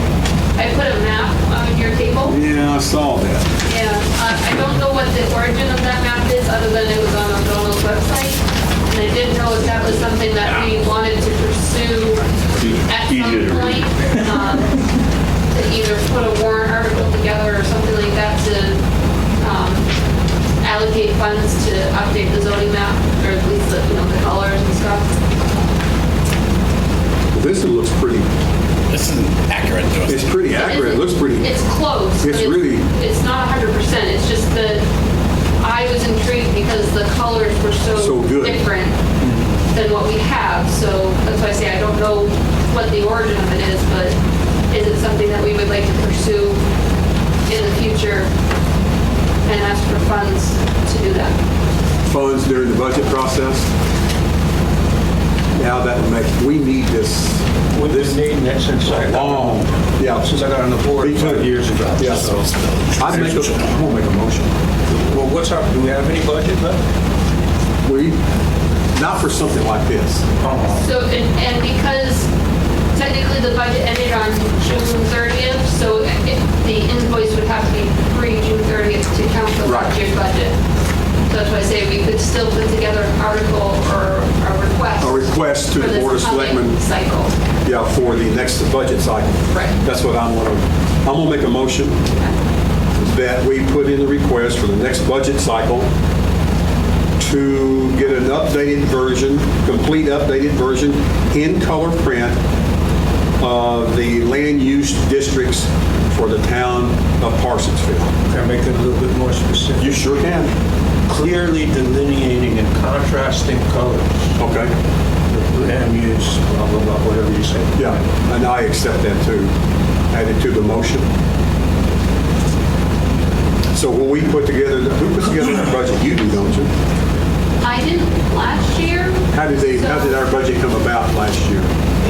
I put a map on your table. Yeah, I saw that. Yeah, uh, I don't know what the origin of that map is, other than it was on O'Donnell's website. And I didn't know if that was something that we wanted to pursue at some Easier to read. point. um, To either put a warrant article together or something like that to um, allocate funds to update the zoning map, or at least, the, you know, the colors and stuff. This one looks pretty, This isn't accurate to us. it's pretty accurate. It looks pretty. It's close. but It's really- It's not hundred percent, it's just that I was intrigued because the colors were so. So good. Different than what we have, so that's why I say I don't know what the origin of it is, but is it something that we would like to pursue in the future and ask for funds to do that? funds during the budget process. Now that would make, we need this, We've been this needing that since I, long, yeah. since I got on the Me board too. five years ago. Yeah. So, I'd make a, I'm gonna make a motion. Well, what's up? Do we have any budget left? We, not for something like this. Oh. So, and, and because technically the budget ended on June thirtieth, so it- the invoice would have to be pre-June thirtieth to count the Right. last year's budget. So that's why I say we could still put together an article or a request. A request to for the this Board of coming Selectmen. Cycle. Yeah, for the next budget cycle. Right. That's what I'm gonna, I'm gonna make a motion that we put in the request for the next budget cycle to get an updated version, complete updated version in color print of the land use districts for the town of Parsonsville. Can I make it a little bit more specific? You sure can. clearly delineating and contrasting colors. Okay. Land use, blah, blah, blah, whatever you say. Yeah, and I accept that too. Add it to the motion. So when we put together, who puts together our budget? You do, don't you? I didn't last year. How did they, how did our budget come about last year? The-